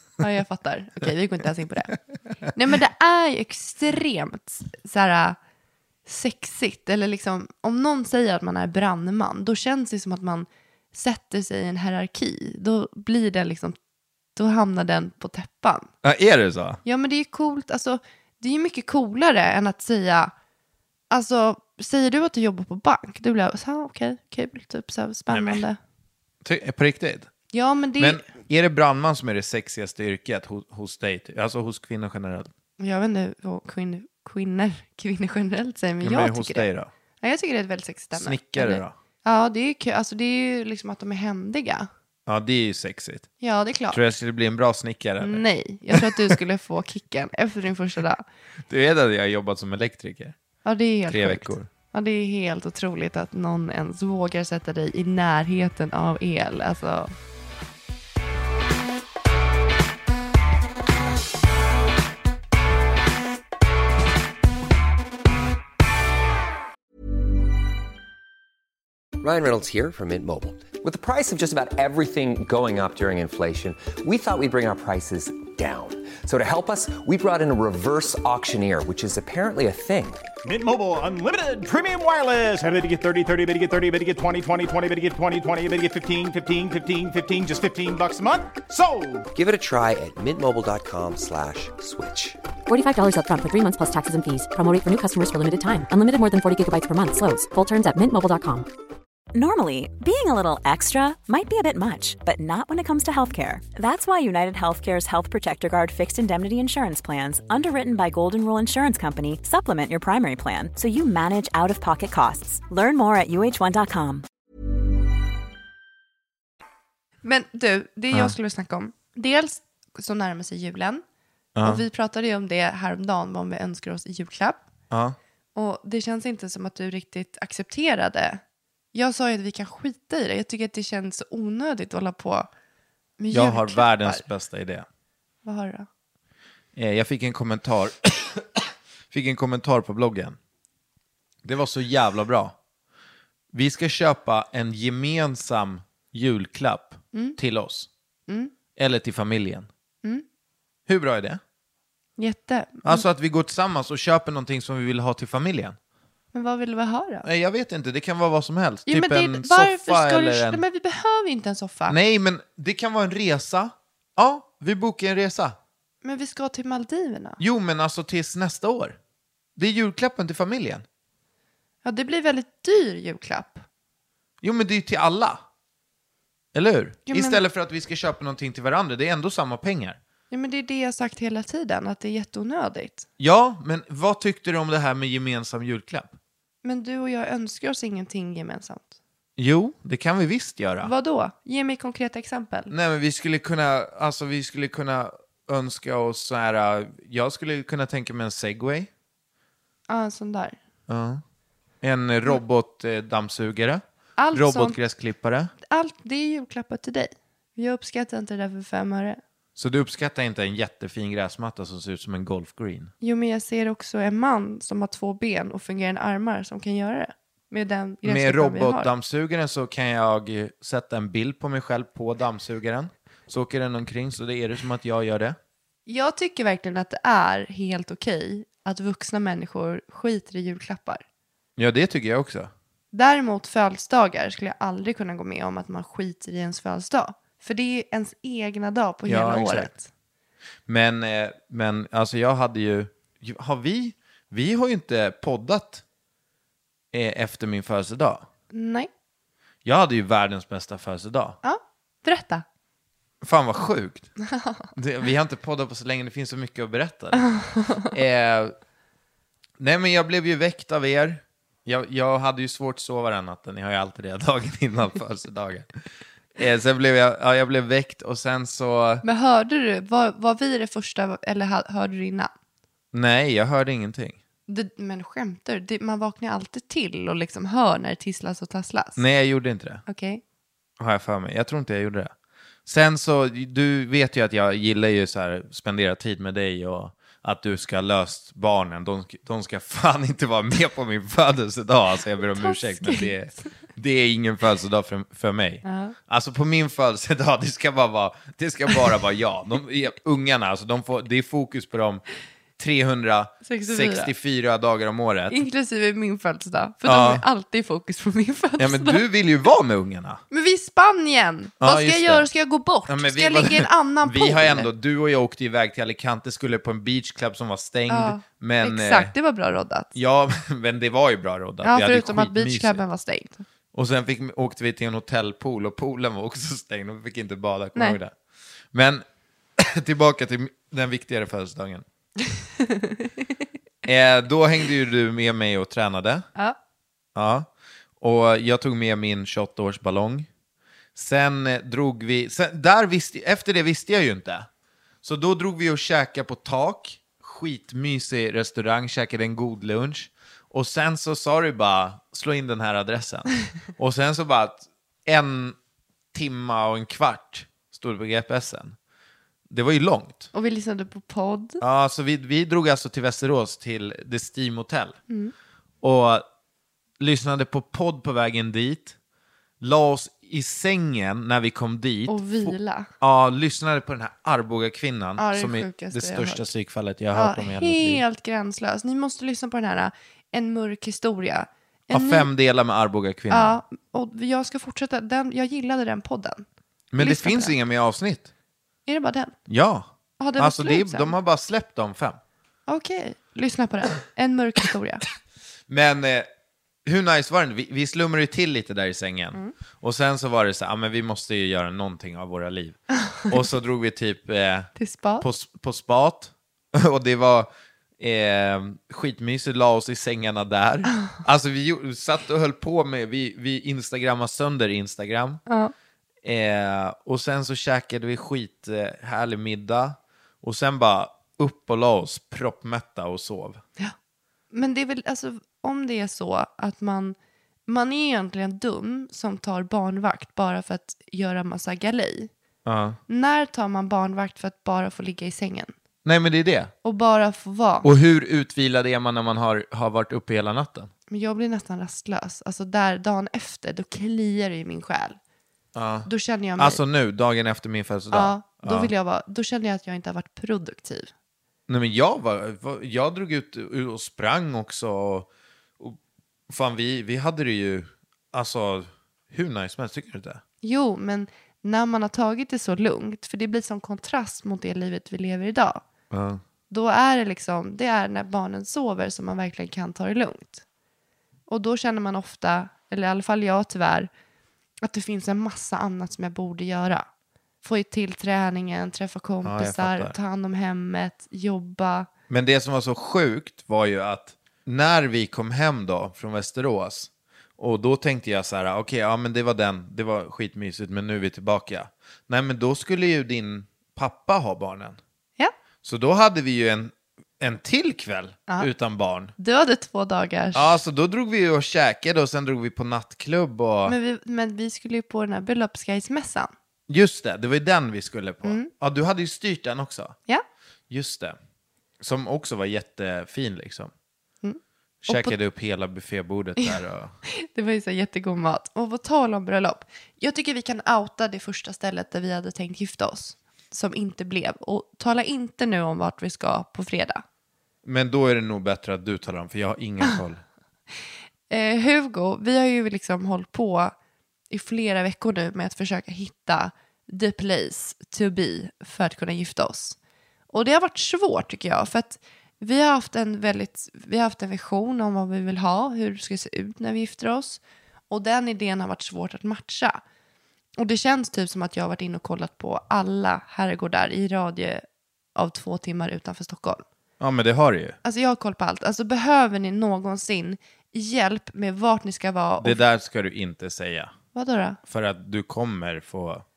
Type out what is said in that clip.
Ja, jag fattar. Okej, vi går inte ens in på det. Nej, men det är ju extremt så här äh, sexigt. Eller liksom, om någon säger att man är brandman, då känns det som att man sätter sig i en hierarki. Då blir den liksom, då hamnar den på täppan. Ja, är det så? Ja, men det är ju coolt. Alltså, det är ju mycket coolare än att säga... Alltså, säger du att du jobbar på bank, då blir jag så här, "Ah, okej, kul, typ så här, spännande. Ty- på riktigt? Ja, men det... Men är det brandman som är det sexigaste yrket hos, hos dig? ty- Alltså hos kvinnor generellt? Jag vet inte vad kvin, kvinnor, kvinnor generellt säger, men Ja, jag men hos tycker det. dig då? Ja, jag tycker det är ett väldigt sexigt ämne. Snickare Eller- då? Ja, det är ju kul. Alltså, det är ju liksom att de är händiga. Ja, det är ju sexigt. Ja, Mm. det är klart. Tror du jag skulle bli en bra snickare? eller? Nej, jag tror att du skulle få kicken efter din första dag. Du vet att jag har jobbat som elektriker? Ja, det är helt Tre sjukt. veckor. Ja, det är helt otroligt att någon ens vågar sätta dig i närheten av el. Alltså, Ryan Reynolds here from Mint Mobile. With the price of just about everything going up during inflation, we thought we'd bring our prices down. So to help us, we brought in a reverse auctioneer, which is apparently a thing. Mint Mobile unlimited premium wireless. Ready to get 30, 30, bit get 30, bit get 20, 20, 20, bit get 20, 20, bit get 15, 15, 15, 15 just 15 bucks a month. So, Give it a try at mintmobile.com slash switch. $45 upfront for three months plus taxes and fees. Promo rate for new customers for limited time. Unlimited more than 40 gigabytes per month. Slows. Full terms at mintmobile.com. Normally, being a little extra might be a bit much, but not when it comes to healthcare. That's why United Healthcare's Health Protector Guard fixed indemnity insurance plans, underwritten by Golden Rule Insurance Company, supplement your primary plan so you manage out of pocket costs. Learn more at uh1.com. Men du, det jag skulle vilja snacka om. Dels så närmar sig julen. Och vi pratade ju om det häromdagen, vad vi önskar oss i julklapp. Ja. Och det känns inte som att du riktigt accepterade. Jag sa ju att vi kan skita i det. Jag tycker att det känns så onödigt att hålla på med Jag har julklappar. världens bästa idé. Vad har du då? Eh, Jag fick en kommentar Fick en kommentar på bloggen. Det var så jävla bra. Vi ska köpa en gemensam julklapp Mm. till oss. Eller till familjen. Hur bra är det? Jätte. Alltså att vi går tillsammans och köper någonting som vi vill ha till familjen. Men vad vill vi ha då? Nej, jag vet inte. Det kan vara vad som helst. Jo, typ men det, en varför soffa ska du... eller Nej, en... men vi behöver inte en soffa. Nej, men det kan vara en resa. Ja, vi bokar en resa. Men vi ska till Maldiverna. Jo, men alltså tills nästa år. Det är julklappen till familjen. Ja, det blir väldigt dyr julklapp. Jo, men det är ju till alla. Eller hur? Jo, men- Istället för att vi ska köpa någonting till varandra. Det är ändå samma pengar. Ja, men det är det jag har sagt hela tiden, att det är jätteonödigt. Ja, men vad tyckte du om det här med gemensam julklapp? Men du och jag önskar oss ingenting gemensamt. Jo, det kan vi visst göra. Vad då? Ge mig konkreta exempel. Nej, men vi skulle kunna, alltså vi skulle kunna önska oss så här, äh, jag skulle kunna tänka mig en segway, Ja, en sån där. en robotdammsugare, Allt sånt, robotgräsklippare. allt, det är julklappar till dig. Jag uppskattar inte det där för fem öre. Så du uppskattar inte en jättefin gräsmatta som ser ut som en golfgreen? Jo, men jag ser också en man som har två ben och fungerande armar som kan göra det. Med den Med gräsklippan vi har. robotdammsugaren så kan jag eh, sätta en bild på mig själv på dammsugaren. Så åker den omkring, så det är det som att jag gör det. Jag tycker verkligen att det är helt okej att vuxna människor skiter i julklappar. Ja, det tycker jag också. Däremot födelsedagar skulle jag aldrig kunna gå med om att man skiter i ens födelsedag. För det är ens egna dag på Ja, hela exakt. året. Men, eh, men alltså jag hade ju, har vi, vi har ju inte poddat eh, efter min födelsedag. Nej. Jag hade ju världens bästa födelsedag. Ja, berätta. Fan vad sjukt. Det, vi har inte poddat på så länge, det finns så mycket att berätta. eh, nej men jag blev ju väckt av er. Jag, jag hade ju svårt att sova den natten, jag har ju alltid det dagen innan födelsedagen. Eh, sen blev jag, ja, jag blev väckt och sen så, Men hörde du, var, var vi det första eller ha- hörde du innan? nej jag hörde ingenting. Det, men skämtar du? Det- Man vaknar ju alltid till och liksom hör när det tisslas och tasslas. Nej jag gjorde inte det. Okej. Har jag för mig. Jag tror inte jag gjorde det. Sen så, du vet ju att jag gillar ju så här, spendera tid med dig och att du ska ha löst barnen. De, sk- de ska fan inte vara med på min födelsedag. Alltså jag ber om ursäkt, men det, det är ingen födelsedag för, för mig. Alltså på min födelsedag, det ska bara vara, det ska bara vara jag. De, ungarna, alltså de får, det är fokus på dem 364 dagar om året. Inklusive min födelsedag. För Ja. de är alltid i fokus på min födelsedag. Ja, men du vill ju vara med ungarna. Men vi är i Spanien! Ja, Vad ska just jag det. göra? Ska jag gå bort? Ja, men ska vi jag var- ligga i en annan vi pool? Har ändå, du och jag åkte iväg till Alicante, skulle på en beachclub som var stängd. Ja, men, Exakt, Eh, det var bra roddat. ja, men det var ju bra roddat. Ja, Vi hade ju förutom att skitmysigt. beachclubben var stängd. Och sen fick, åkte vi till en hotellpool och poolen var också stängd och vi fick inte bada. Kommer Nej. du ihåg det? Men tillbaka till den viktigare födelsedagen. eh, då hängde ju du med mig och tränade. Ja. Ja. Och jag tog med min 28-års ballong. Sen eh, drog vi, sen, där visste, efter det visste jag ju inte. Så då drog vi och käkade på tak, skitmysig restaurang, käkade en god lunch. Och sen så sa du bara, slå in den här adressen. och sen så bara, att en timma och en kvart stod det på GPSen. Det var ju långt. Och vi lyssnade på podd. Ja, så vi, vi drog alltså till Västerås, till The Steam Hotel. Mm. Och lyssnade på podd på vägen dit. La oss i sängen när vi kom dit. Och vila. Ja, lyssnade på den här Arboga-kvinnan Ja, det är som är sjukaste det jag har största hört. psykfallet jag har Ja, hört om i hela mitt liv. helt gränslös. Ni måste lyssna på den här äh, En mörk historia. En Ja, ny- fem delar med Arboga-kvinnan. Ja, och jag ska fortsätta. Den, jag gillade den podden. Men det lyssna på finns den. inga mer avsnitt. Är det bara den? Ja. Ja, det var alltså, det, slut sen. de har bara släppt de fem. Okej, lyssna på den. En mörk historia. Men eh, hur nice var det? Vi, vi slumrade ju till lite där i sängen. Mm. Och sen så var det så här, ah, men vi måste ju göra någonting av våra liv. och så drog vi typ eh, Till spa. på, s- på spat. och det var eh, skitmysigt, la oss i sängarna där. alltså vi gjorde, satt och höll på med, vi, vi instagrammade sönder Instagram. Ja. Eh, och sen så käkade vi skit eh, härlig middag. Och sen bara upp och la oss proppmätta och sov. Men det är väl, alltså, om det är så att man, man är egentligen dum som tar barnvakt bara för att göra massa galej. Ja. När tar man barnvakt för att bara få ligga i sängen? Nej men det är det. Och bara få vara? Och hur utvilad är man när man har, har varit uppe hela natten? Men jag blir nästan rastlös. Alltså där dagen efter, då kliar det i min själ. Då känner jag mig... Alltså nu, dagen efter min födelsedag. ja, då, Vill jag vara, då känner jag att jag inte har varit produktiv. Nej, men jag, var, var- jag drog ut och sprang också. Och, och fan, vi, vi hade det ju alltså, hur nice som helst, tycker du inte? Jo, men när man har tagit det så lugnt, för det blir som kontrast mot det livet vi lever idag. Ja. Då är det liksom, det är när barnen sover som man verkligen kan ta det lugnt. Och då känner man ofta, eller i alla fall jag tyvärr, att det finns en massa annat som jag borde göra. Få till träningen, träffa kompisar, fattar. ta hand om hemmet, jobba. Men det som var så sjukt var ju att när vi kom hem då från Västerås och då tänkte jag så här, okej, ja men det var den, det var skitmysigt, men nu är vi tillbaka. Nej, men då skulle ju din pappa ha barnen. Ja, Så då hade vi ju en, en till kväll utan barn. du hade två dagars. Ja, så då drog vi ju och käkade och sen drog vi på nattklubb och... Men, vi, men vi skulle ju på den här bröllopsguidesmässan. Just det, det var ju den vi skulle på. Mm. Ja, du hade ju styrt den också. Ja, Just det. Som också var jättefin liksom. Mm. Och på- Käkade upp hela buffébordet där och... det var ju så här jättegod mat. Och på tal om bröllop, jag tycker vi kan outa det första stället där vi hade tänkt gifta oss. Som inte blev. Och tala inte nu om vart vi ska på fredag. Men då är det nog bättre att du talar om, för jag har ingen koll. Eh, Hugo, vi har ju liksom hållit på i flera veckor nu med att försöka hitta the place to be för att kunna gifta oss. Och det har varit svårt tycker jag, för att vi har haft en väldigt, vi har haft en vision om vad vi vill ha, hur det ska se ut när vi gifter oss. Och den idén har varit svårt att matcha. Och det känns typ som att jag har varit inne och kollat på alla herrgårdar i radie av två timmar utanför Stockholm. Ja, men det har du ju. Alltså jag har koll på allt. Alltså behöver ni någonsin hjälp med vart ni ska vara? Och... Det där ska du inte säga. Vadå då? För att du kommer få...